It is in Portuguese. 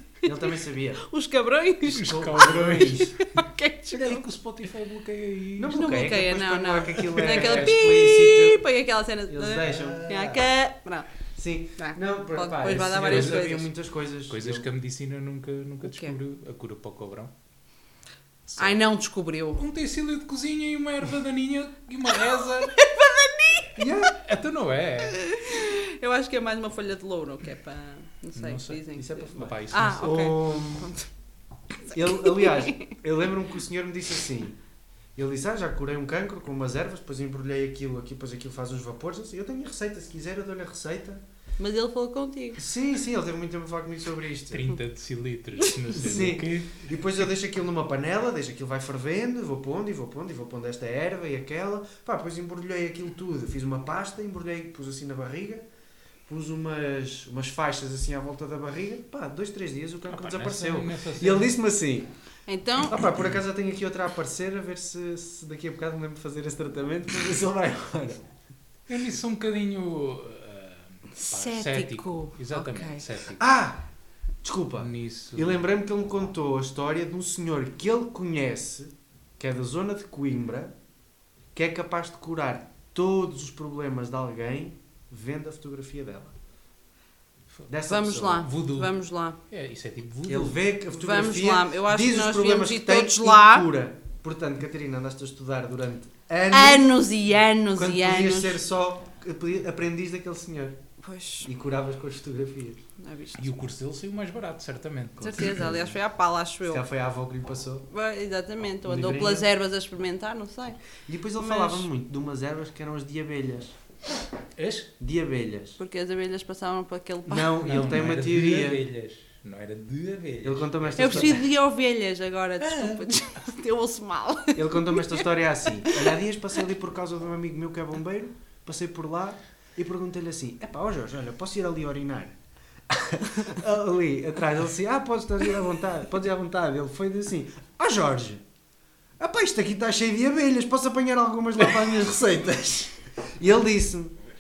ele também sabia. Os cabrões? Os cabrões. Cobrões. ok, desculpa. É que o Spotify bloqueia isso. Não Não bloqueia, bloqueia, que depois não, põe lá não. que aquilo é Tem aquela explícito. pi, põe aquela cena de. Eles deixam. Ah, que- Não, Sim. Vá. Não, por, Pode- pá, depois vai esse dar várias senhor havia coisas. muitas coisas. Coisas Eu- que a medicina nunca, nunca O quê? descobriu. A cura para o cobrão. Só Ai, não descobriu. Um utensílio de cozinha e uma erva daninha e uma reza. erva daninha! Então não é. Eu acho que é mais uma folha de louro, que é para. Não sei, Não sei, dizem. isso é que- para fumar. Opa, isso Ah, não ok. Um, ele, aliás, eu lembro-me que o senhor me disse assim. Ele disse, ah, já curei um cancro com umas ervas, depois embrulhei aquilo aqui, depois aquilo faz uns vapores. Eu disse, Eu tenho a receita, se quiser eu dou-lhe a receita. Mas ele falou contigo. Sim, sim, ele teve muito tempo a falar comigo sobre isto. sei. 30 decilitros, não sei Sim. do quê. E depois eu deixo aquilo numa panela, deixo aquilo vai fervendo, vou pondo e vou pondo e vou pondo esta erva e aquela. Pá, depois embrulhei aquilo tudo, fiz uma pasta, embrulhei, pus assim na barriga, pus umas, umas faixas assim à volta da barriga. Pá, dois, três dias o Ah, cancro pá, Então desapareceu. nessa- nessa E ele disse-me assim: Então, ah, pá, por acaso eu tenho aqui outra a aparecer, a ver se, se daqui a bocado me lembro de fazer esse tratamento, para ver se ele vai embora. Eu nisso sou um bocadinho. ah, pá, Cético. Exatamente, Ok. cético. Ah! Desculpa. Nisso. E lembrei-me que ele me contou a história de um senhor que ele conhece, que é da zona de Coimbra, que é capaz de curar todos os problemas de alguém vendo a fotografia dela. Dessa vamos é pessoa. lá. Voodoo. Vamos lá. É, isso é tipo voodoo. Ele vê a Vamos fotografia, lá. Eu acho diz que os nós problemas vimos que ir tem todos e lá. cura. Portanto, Catarina, andaste a estudar durante anos, Anos e anos é quando e podias anos. ser só aprendiz daquele senhor Pois, e curavas com as fotografias. não é visto. E o curso dele saiu mais barato, certamente. Com certeza, aliás, foi à pala, acho Se eu. calhar foi a avó que lhe passou. Bem, Exatamente, ou Um andou livrinho. pelas ervas a experimentar, não sei. E depois ele Mas- falava muito de umas ervas que eram as de abelhas. És? De abelhas. Porque as abelhas passavam para aquele pá. Não, ele tem uma era De teoria. abelhas. Não era de abelhas. Ele contou-me esta, Eu histó- preciso de ovelhas agora, É. desculpa. Eu ouço mal. ele contou-me esta história assim. Olha, há dias passei ali por causa de um amigo meu que é bombeiro, passei por lá e perguntei-lhe assim: é pá, Jorge, olha, posso ir ali orinar? ali atrás, ele disse: ah, podes estás a ir à vontade, podes ir à vontade. Ele foi e disse assim: ó Jorge, ah pá, isto aqui está cheio de abelhas, posso apanhar algumas lá para as minhas receitas? E ele disse-me